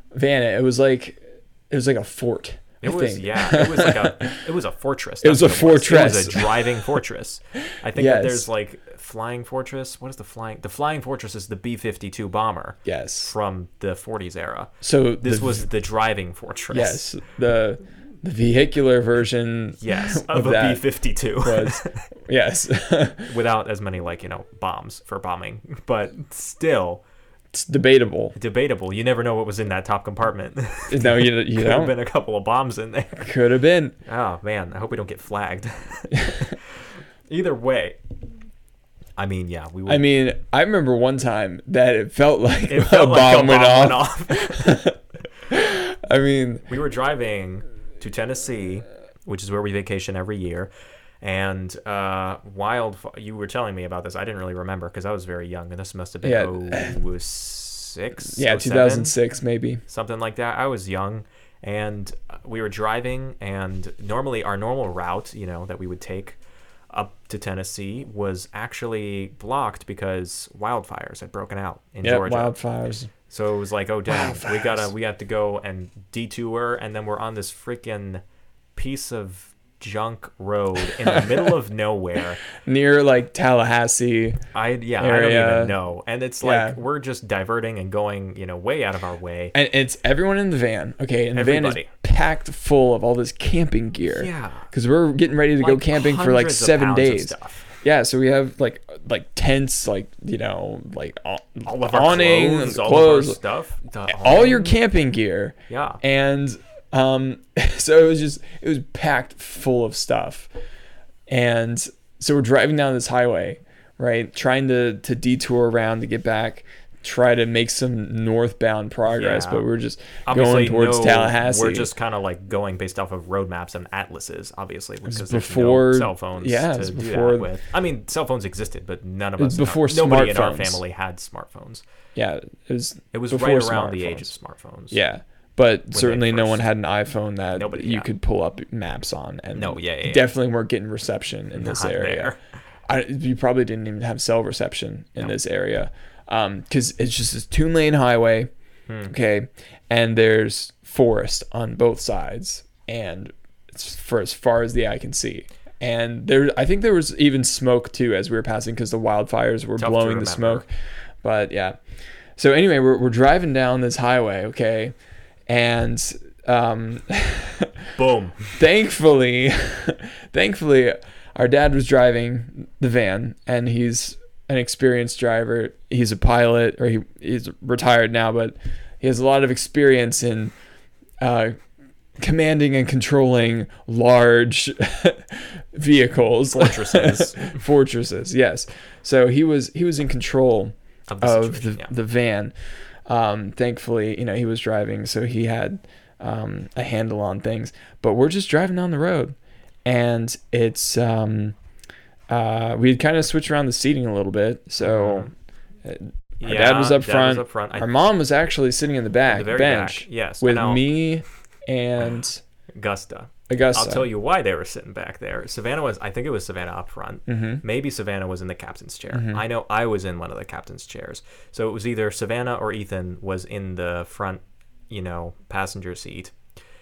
van. It was like it was like a fort. I It was think. yeah. It was like a it was a fortress. It was That's a what It was, It fortress. was a driving fortress. I think Yes. that there's like flying fortress. What is the flying? The flying fortress is the B-52 bomber Yes. from the 40s era. So This the- was the driving fortress. Yes, the the vehicular version. Yes, of of a that B-52 was yes, without as many like, you know, bombs for bombing, but still it's debatable. debatable. You never know what was in that top compartment. No, you you Could have don't. been a couple of bombs in there. Could have been. Oh man, I hope we don't get flagged. Either way, I mean, yeah, we would I mean, I remember one time that it felt like It a felt bomb, like a went, bomb off. went off. I mean, we were driving to Tennessee, which is where we vacation every year. And uh, wild, you were telling me about this. I didn't really remember because I was very young, and this must have been Yeah. oh six, yeah, 07? 2006 maybe. something like that. I was young and uh, we were driving and normally our normal route, you know, that we would take up to Tennessee was actually blocked because wildfires had broken out in Yeah, Georgia. wildfires. So it was like, oh damn, we Wildfires. gotta we have to go and detour, and then we're on this freaking piece of junk road in the middle of nowhere. Near like Tallahassee, I yeah, I don't Area. even know, and it's Yeah. like we're just diverting and going, you know, way out of our way. and it's everyone in the van. Okay, and the van is Everybody. packed full of all this camping gear. Yeah. because we're getting ready to go Like, camping for like hundreds of seven pounds of days. stuff. Yeah, so we have like like tents, like you know, like au- All of our awning, clothes, and all of our clothes, stuff, the all your awning. camping gear. Yeah. and um, so it was just it was packed full of stuff, and so we're driving down this highway, right, trying to to detour around to get back, try to make some northbound progress, Yeah. but we're just Obviously, going towards no, Tallahassee. We're just kind of like going based off of road maps and atlases, obviously, because before- there's no cell phones yeah, to it's do before- that with. I mean, cell phones existed, but none of It's us, before nobody in our smartphones. family had smartphones. yeah, it was It was before right around the smartphones. age of smartphones. Yeah, but certainly no first- one had an iPhone that Nobody, you yeah. could pull up maps on, and No, yeah, yeah, yeah. definitely weren't getting reception in this Not area. there. I, you probably didn't even have cell reception in this area, because it's just this two lane highway, Hmm. okay, and there's forest on both sides, and it's for as far as the eye can see. And there, I think there was even smoke too as we were passing because the wildfires were Tough to blowing remember. the smoke. But yeah. So anyway, we're, we're driving down this highway, okay? And um, Boom. thankfully, thankfully, our dad was driving the van and he's an experienced driver. He's a pilot or he, he's retired now, but he has a lot of experience in uh, commanding and controlling large vehicles, Fortresses fortresses. Yes. So he was he was in control of the of the, situation. yeah. the van. Um, thankfully, you know, he was driving, so he had um, a handle on things. But we're just driving down the road, and it's um, uh, we had kind of switched around the seating a little bit. So our dad was Mm-hmm. Yeah, up front. up front. I- our mom was actually sitting in the back the very bench back. Yes. with and now me and Gusta. Augusta. I'll tell you why they were sitting back there. Savannah was, I think it was Savannah up front. Mm-hmm. Maybe Savannah was in the captain's chair. Mhm. I know I was in one of the captain's chairs. So it was either Savannah or Ethan was in the front, you know, passenger seat.